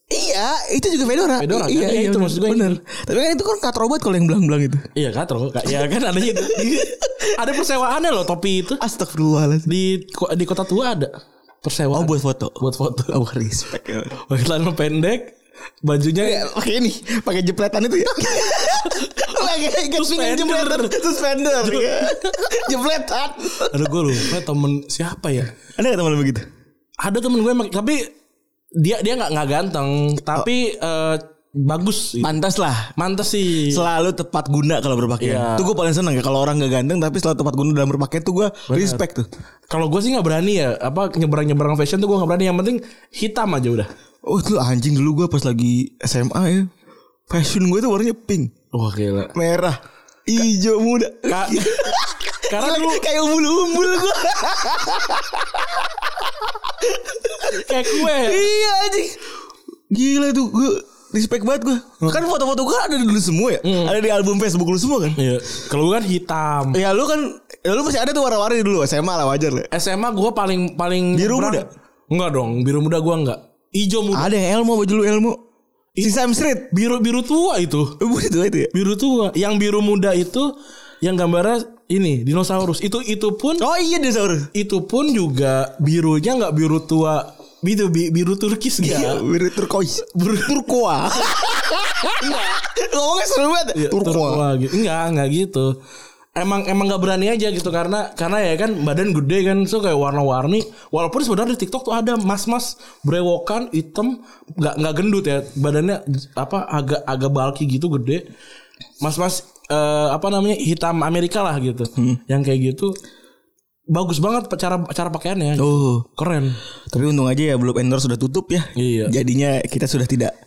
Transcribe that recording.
Iya, itu juga Fedora. Fedora, I- iya, kan? Ya, iya, itu bener. maksud gua. Bener. Tapi kan itu kan katrobat kalau yang belang-belang itu. Iya katro, Kak. ya kan adanya itu. ada persewaannya loh topi itu Astagfirullahaladzim. di ko- di kota tua ada persewaan. Oh buat foto. buat foto. Oh respect. Pakai celana pendek, bajunya Ya, pakai ini, pakai jepletan itu ya. pakai ikat pinggang jepletan, suspender. iya. jepletan. Aduh gue lupa temen siapa ya Ada nggak teman lu begitu? Ada temen gue emang- tapi Dia dia gak, nggak ganteng Tapi eh, bagus gitu. Pantas lah. Mantes sih selalu tepat guna kalau berpakaian. Iya. Tuh gue paling seneng ya kalau orang gak ganteng tapi selalu tepat guna dalam berpakaian tuh gue respect tuh. Kalau gue sih nggak berani ya apa nyebrang nyebrang fashion tuh gue nggak berani. Yang penting hitam aja udah. Oh tuh anjing dulu gue pas lagi SMA ya. Fashion gue tuh warnanya pink, Wah gila. merah, hijau muda. Ka- Karena karena dulu kayak umbul-umbul gue. kayak kue. iya anjing. Gila tuh gue respect banget gue. Kan foto-foto gue ada dulu semua ya. Ada di album Facebook lu semua kan. Iya. Kalau gue kan hitam. Ya lu kan ya lu masih ada tuh warna-warni dulu SMA lah wajar lah. SMA gue paling paling Biru nyebrang- muda? Enggak dong. Biru muda gue enggak. Ijo muda. Ada yang Elmo baju lu Elmo. Sesame Street. Biru biru tua itu. Eh, Bukan itu itu ya? Biru tua. Yang biru muda itu yang gambarnya ini dinosaurus. Itu itu pun Oh iya dinosaurus. itu pun juga birunya nggak biru tua. Itu bi- biru turkis Iya, ya. biru turquoise. Biru turkoa. Ngomongnya seru banget. Iya, Turkoa. Turkoa gitu. Enggak, enggak gitu. Emang emang nggak berani aja gitu karena karena ya kan badan gede kan so kayak warna-warni walaupun sebenarnya di TikTok tuh ada mas-mas brewokan hitam nggak nggak gendut ya badannya apa agak agak bulky gitu gede mas-mas eh, apa namanya hitam Amerika lah gitu yang kayak gitu bagus banget cara cara pakaiannya Oh, keren tapi untung aja ya belum endorse sudah tutup ya. Iya. Jadinya kita sudah tidak